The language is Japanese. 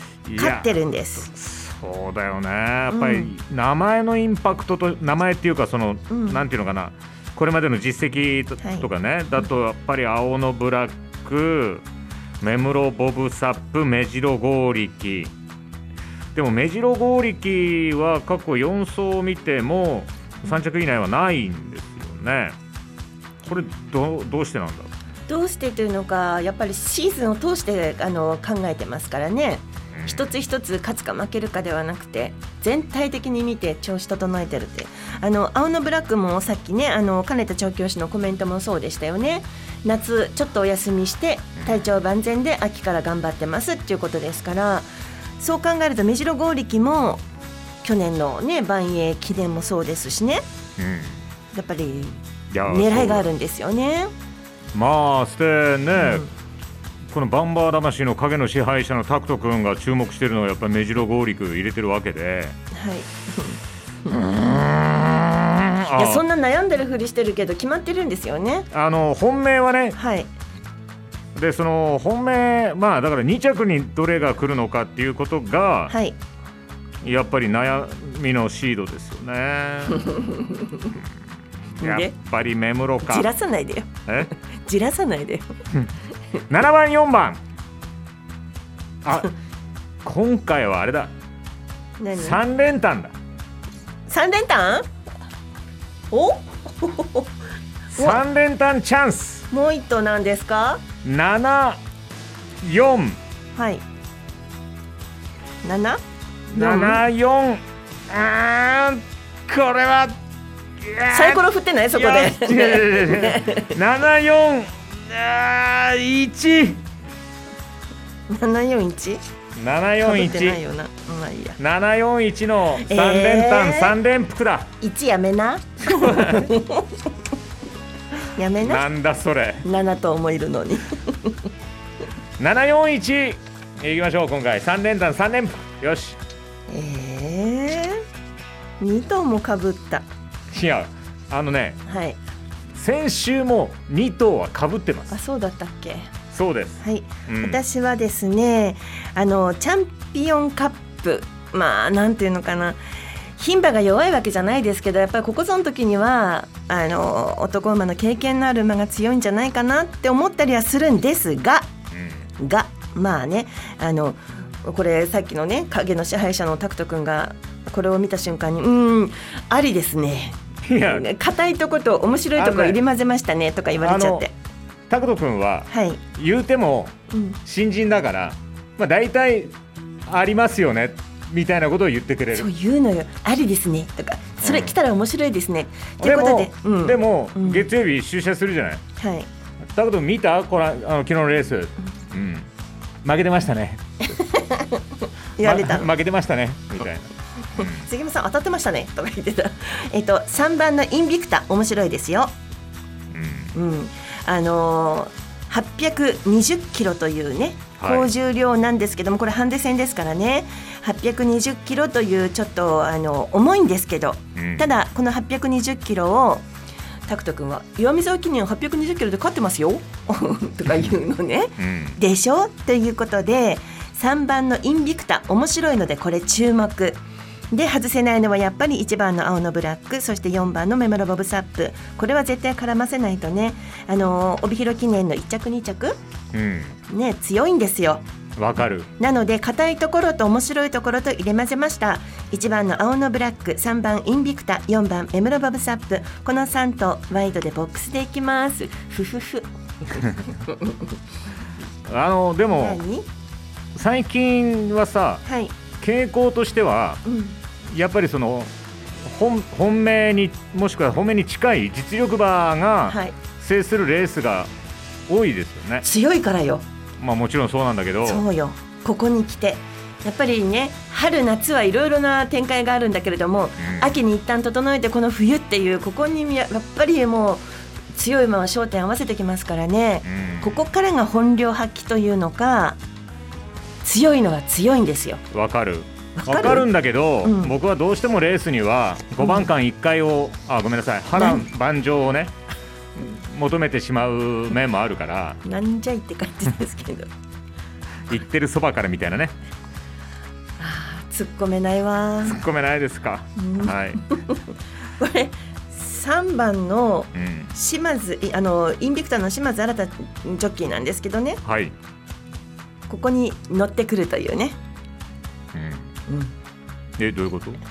勝ってるんですそうだよねやっぱうりん名前のインパクトと名前っていうかその、うんなんていうのかなこれまでの実績と,、はいかねだとやっぱり青のブラック目室ボブサップ目白剛力でも目白剛力は過去4走を見ても3着以内はないんですよねこれどうどうしてなんだろうどうしてというのかやっぱりシーズンを通してあの考えてますからね一つ一つ勝つか負けるかではなくて全体的に見て調子整えてるってあの青のブラックもさっきねあの金田調教師のコメントもそうでしたよね夏ちょっとお休みして体調万全で秋から頑張ってますっていうことですからそう考えると目白剛力も去年のね万栄記念もそうですしねやっぱりいや狙いがあるんですよね。まあしてね、このバンバー魂の影の支配者のタクト君が注目してるのはやっぱり目白剛力入れてるわけではいいやあそんな悩んでるふりしてるけど決まってるんですよね。あの本命はね、でその本命まあだから2着にどれが来るのかっていうことが、はいやっぱり悩みのシードですよ ねやっぱり目室かじらさないでよ。 えじらさないでよ。 7番4番 あ今回はあれだ何3連単だ三連単？お？ 3連単チャンスもう一頭なんですか？七四はい。七？七四あーこれはサイコロ振ってないそこで。七四あ一七四一？七四被ってないよ一な。まあいいや。七四一のえー三連単三連複だ、一やめ な。やめな。なんだそれ七頭もいるのに。七四一いきましょう今回三連単三連複よしええー。二頭もかぶった。違うあのねはい。先週も二頭は被ってますあそうだったっけ？そうですはい、うん私はですねあのチャンピオンカップまあなんていうのかな牝馬が弱いわけじゃないですけどやっぱりここぞの時にはあの男馬の経験のある馬が強いんじゃないかなって思ったりはするんですが、がまあねあのこれさっきのね影の支配者の拓人君がこれを見た瞬間にうーんありですねいや硬いとこと面白いとこ入り混ぜましたねとか言われちゃって。拓人君ははい、言うてもうん新人だから、まあ、大体ありますよねみたいなことを言ってくれるそう言うのよありですねとかそれ来たら面白いですね、といでうことでも、でも、月曜日出社するじゃないはいだけど見たこのあの昨日のレース、うん、負けてましたね言われたま負けてましたねみたいな杉山さん当たってましたねとか言ってた えっと3番のインビクタ面白いですようん、あのー、820キロというねはい高重量なんですけども、これハンデ戦ですからね820キロというちょっとあの重いんですけど、うんただこの820キロを拓人君は岩見沢記念820キロで勝ってますよ とか言うのね。でしょということで3番のインビクタ面白いのでこれ注目で外せないのはやっぱり1番の青のブラックそして4番のメモロボブサップこれは絶対絡ませないとねあのー帯広記念の1着2着うんね強いんですようんわかるなので硬いところと面白いところと入れ混ぜました1番の青のブラック3番インビクタ4番メムロバブサップこの3頭ワイドでボックスでいきますふふふあのでも何最近はさはい傾向としてはうんやっぱりその本本命にもしくは本命に近い実力馬がはい制するレースが多いですよね、強いからよまあもちろんそうなんだけどそうよここに来てやっぱりね春夏はいろいろな展開があるんだけれども、秋に一旦整えてこの冬っていうここにややっぱりもう強い馬は焦点合わせてきますからね、ここからが本領発揮というのか強いのは強いんですよ。わかるかるわかるんだけど、うん僕はどうしてもレースには5番間1回を、あごめんなさい波乱万丈をね求めてしまう面もあるからなんじゃいって感じですけど 言ってるそばからみたいなね突っ込めないわ突っ込めないですか、うんはい、これ3番のうん、島津いあのインビクタの島津新ジョッキーなんですけどねはい、ここに乗ってくるというねうんえどういうことど